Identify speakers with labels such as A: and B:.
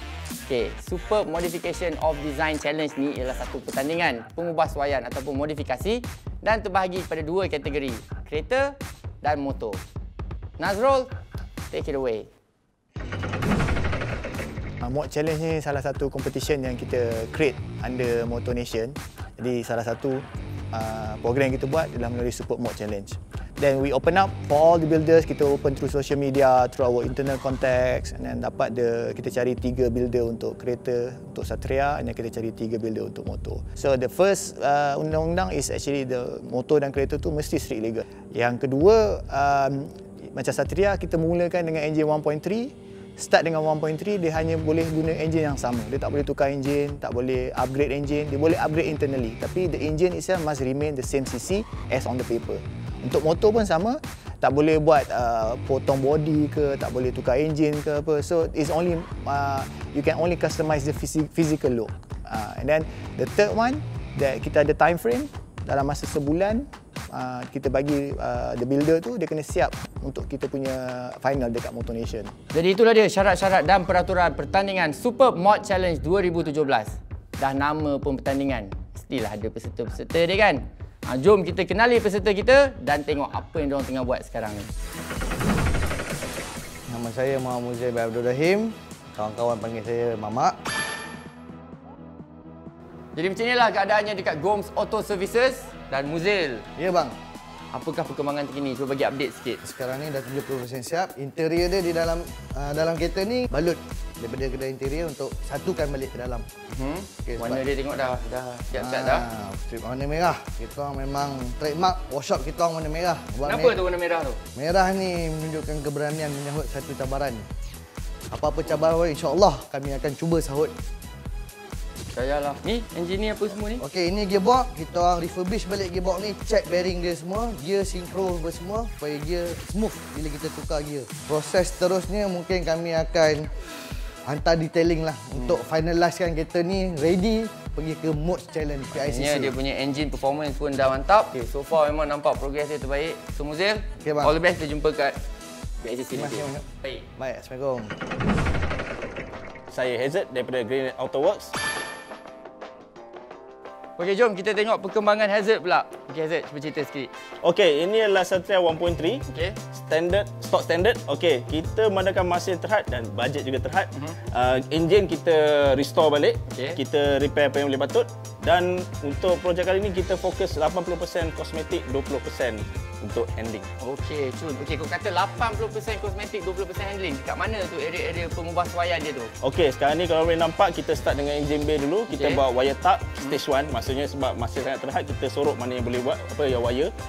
A: Okey, Super Modification of Design Challenge ni ialah satu pertandingan pengubahsuaian ataupun modifikasi dan terbahagi pada dua kategori, kereta dan motor. Nazrul, take it away.
B: Uh, Mod Challenge ni salah satu competition yang kita create under Motor Nation. Jadi salah satu uh, program yang kita buat adalah melalui Super Mod Challenge. Then we open up for all the builders. Kita open through social media, through our internal contacts, and then dapat the kita cari tiga builder untuk kereta untuk Satria, and then kita cari tiga builder untuk motor. So the first uh, undang-undang is actually the motor dan kereta tu mesti street legal. Yang kedua, um, macam Satria kita mulakan dengan engine 1.3 start dengan 1.3 dia hanya boleh guna engine yang sama. Dia tak boleh tukar engine tak boleh upgrade engine dia boleh upgrade internally. Tapi the engine itself must remain the same cc as on the paper. Untuk motor pun sama. Tak boleh buat uh, potong body ke tak boleh tukar engine ke apa. So it's only uh, you can only customize the physical look. Uh, and then the third one that kita ada time frame dalam masa sebulan uh, kita bagi uh, the builder tu dia kena siap untuk kita punya final dekat Motor Nation.
A: Jadi itulah dia syarat-syarat dan peraturan pertandingan Super Mod Challenge 2017. Dah nama pun pertandingan. Mestilah ada peserta-peserta dia kan. Ha, jom kita kenali peserta kita dan tengok apa yang diorang tengah buat sekarang ni.
C: Nama saya Muhammad Muzair bin Abdul Rahim. Kawan-kawan panggil saya Mamak.
A: Jadi macam inilah keadaannya dekat Gomes Auto Services dan Muzil.
C: Ya bang.
A: Apakah perkembangan terkini? Cuba bagi update sikit.
C: Sekarang ni dah 70% siap. Interior dia di dalam uh, dalam kereta ni balut daripada kedai interior untuk satukan balik ke dalam.
A: Hmm. Okay, Warna dia tengok dah dah siap-siap dah.
C: Ah, strip warna merah. Kita orang memang trademark workshop kita orang warna merah.
A: Buat Kenapa tu warna merah tu?
C: Merah ni menunjukkan keberanian menyahut satu cabaran. Apa-apa cabaran insya-Allah kami akan cuba sahut
A: Ni enjin ni apa semua ni?
C: Okey, ini gearbox. Kita orang refurbish balik gearbox ni, check bearing dia semua, gear sinkro apa semua supaya gear smooth bila kita tukar gear. Proses terusnya mungkin kami akan hantar detailing lah hmm. untuk finalizekan kereta ni ready pergi ke mode challenge PICC.
A: Ini dia punya engine performance pun dah mantap. Okay, so far memang nampak progress dia terbaik. So Muzil, okay, all the best kita jumpa kat PICC nanti.
C: Baik. Baik, Assalamualaikum.
D: Saya Hazard daripada Green Auto Works.
A: Okey, jom kita tengok perkembangan Hazard pula. Okey, Hazard, cuba cerita sikit.
D: Okey, ini adalah Satria 1.3.
A: Okey.
D: Standard, stock standard. Okey, kita masa yang terhad dan bajet juga terhad. Uh -huh. uh, engine kita restore balik. Okay. Kita repair apa yang boleh patut. Dan untuk projek kali ini, kita fokus 80% kosmetik, 20% untuk handling.
A: Okey, cun. Okey, kau kata 80% kosmetik, 20% handling. Kat mana tu area-area pengubah suaian dia tu?
D: Okey, sekarang ni kalau boleh nampak, kita start dengan engine bay dulu. Kita okay. buat wire tap, stage 1. Hmm maksudnya sebab masa sangat terhad kita sorok mana yang boleh buat apa yang wire